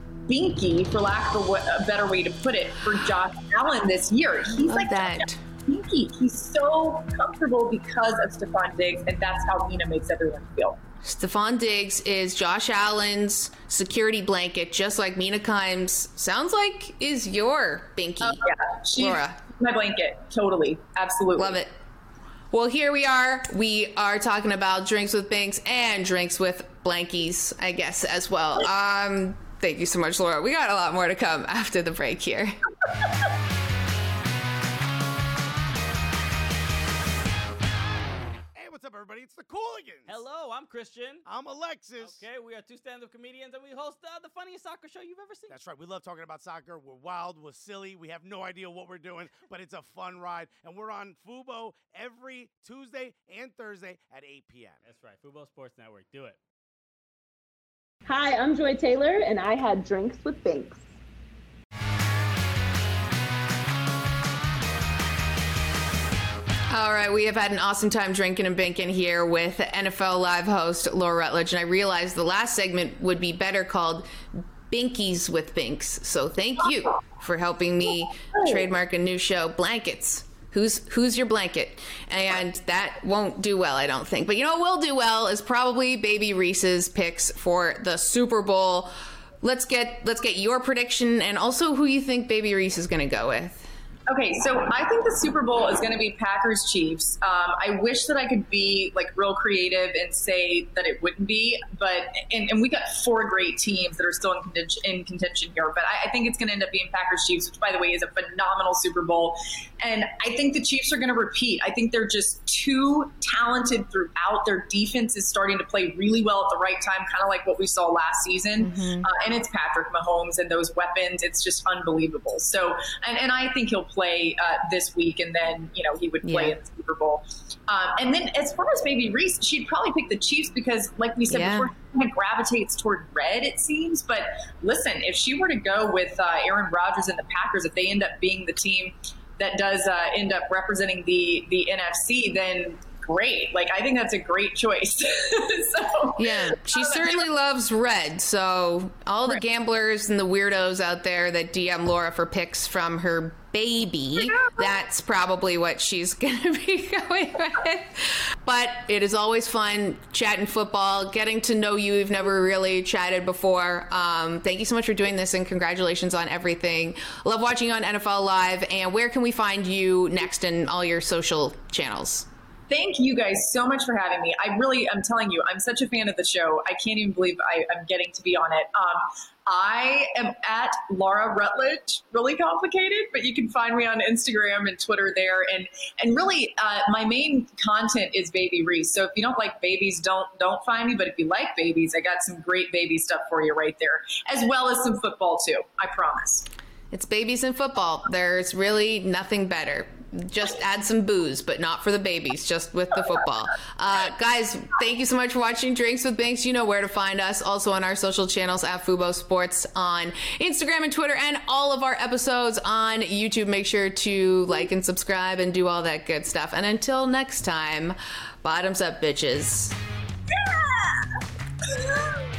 binky, for lack of a better way to put it, for Josh Allen this year. He's like that. Binky. He's so comfortable because of Stefon Diggs, and that's how Mina makes everyone feel. Stefon Diggs is Josh Allen's security blanket, just like Mina Kimes sounds like is your binky. Oh, yeah, she's Laura. my blanket. Totally, absolutely, love it. Well, here we are. We are talking about drinks with Binks and drinks with blankies, I guess, as well. Um, Thank you so much, Laura. We got a lot more to come after the break here. hey, what's up, everybody? It's the Cooligans. Hello, I'm Christian. I'm Alexis. Okay, we are two stand-up comedians, and we host uh, the funniest soccer show you've ever seen. That's right. We love talking about soccer. We're wild. We're silly. We have no idea what we're doing, but it's a fun ride. And we're on Fubo every Tuesday and Thursday at 8 p.m. That's right. Fubo Sports Network. Do it. Hi, I'm Joy Taylor, and I had drinks with Binks. All right, we have had an awesome time drinking and binking here with NFL Live host Laura Rutledge, and I realized the last segment would be better called Binkies with Binks. So thank you for helping me trademark a new show, Blankets Who's who's your blanket? And that won't do well, I don't think. But you know what will do well is probably Baby Reese's picks for the Super Bowl. Let's get let's get your prediction and also who you think Baby Reese is going to go with. Okay, so I think the Super Bowl is going to be Packers Chiefs. Um, I wish that I could be like real creative and say that it wouldn't be, but and, and we got four great teams that are still in contention, in contention here. But I, I think it's going to end up being Packers Chiefs, which by the way is a phenomenal Super Bowl. And I think the Chiefs are going to repeat. I think they're just too talented throughout. Their defense is starting to play really well at the right time, kind of like what we saw last season. Mm-hmm. Uh, and it's Patrick Mahomes and those weapons. It's just unbelievable. So, and, and I think he'll play uh, this week, and then you know he would play yeah. in the Super Bowl. Um, and then as far as maybe Reese, she'd probably pick the Chiefs because, like we said yeah. before, kind of gravitates toward red, it seems. But listen, if she were to go with uh, Aaron Rodgers and the Packers, if they end up being the team that does uh, end up representing the the NFC, then great. Like I think that's a great choice. so yeah, she certainly loves red. So all the gamblers and the weirdos out there that DM Laura for picks from her baby, that's probably what she's going to be going with. But it is always fun chatting football, getting to know you. We've never really chatted before. Um, thank you so much for doing this and congratulations on everything. Love watching you on NFL Live. And where can we find you next in all your social channels? Thank you guys so much for having me. I really, I'm telling you, I'm such a fan of the show. I can't even believe I, am getting to be on it. Um, I am at Laura Rutledge, really complicated, but you can find me on Instagram and Twitter there. And and really, uh, my main content is Baby Reese. So if you don't like babies, don't don't find me. But if you like babies, I got some great baby stuff for you right there, as well as some football too. I promise. It's babies and football. There's really nothing better just add some booze, but not for the babies, just with the football. Uh, guys, thank you so much for watching Drinks with Binks. You know where to find us. Also on our social channels at Fubo Sports on Instagram and Twitter, and all of our episodes on YouTube. Make sure to like and subscribe and do all that good stuff. And until next time, bottoms up, bitches.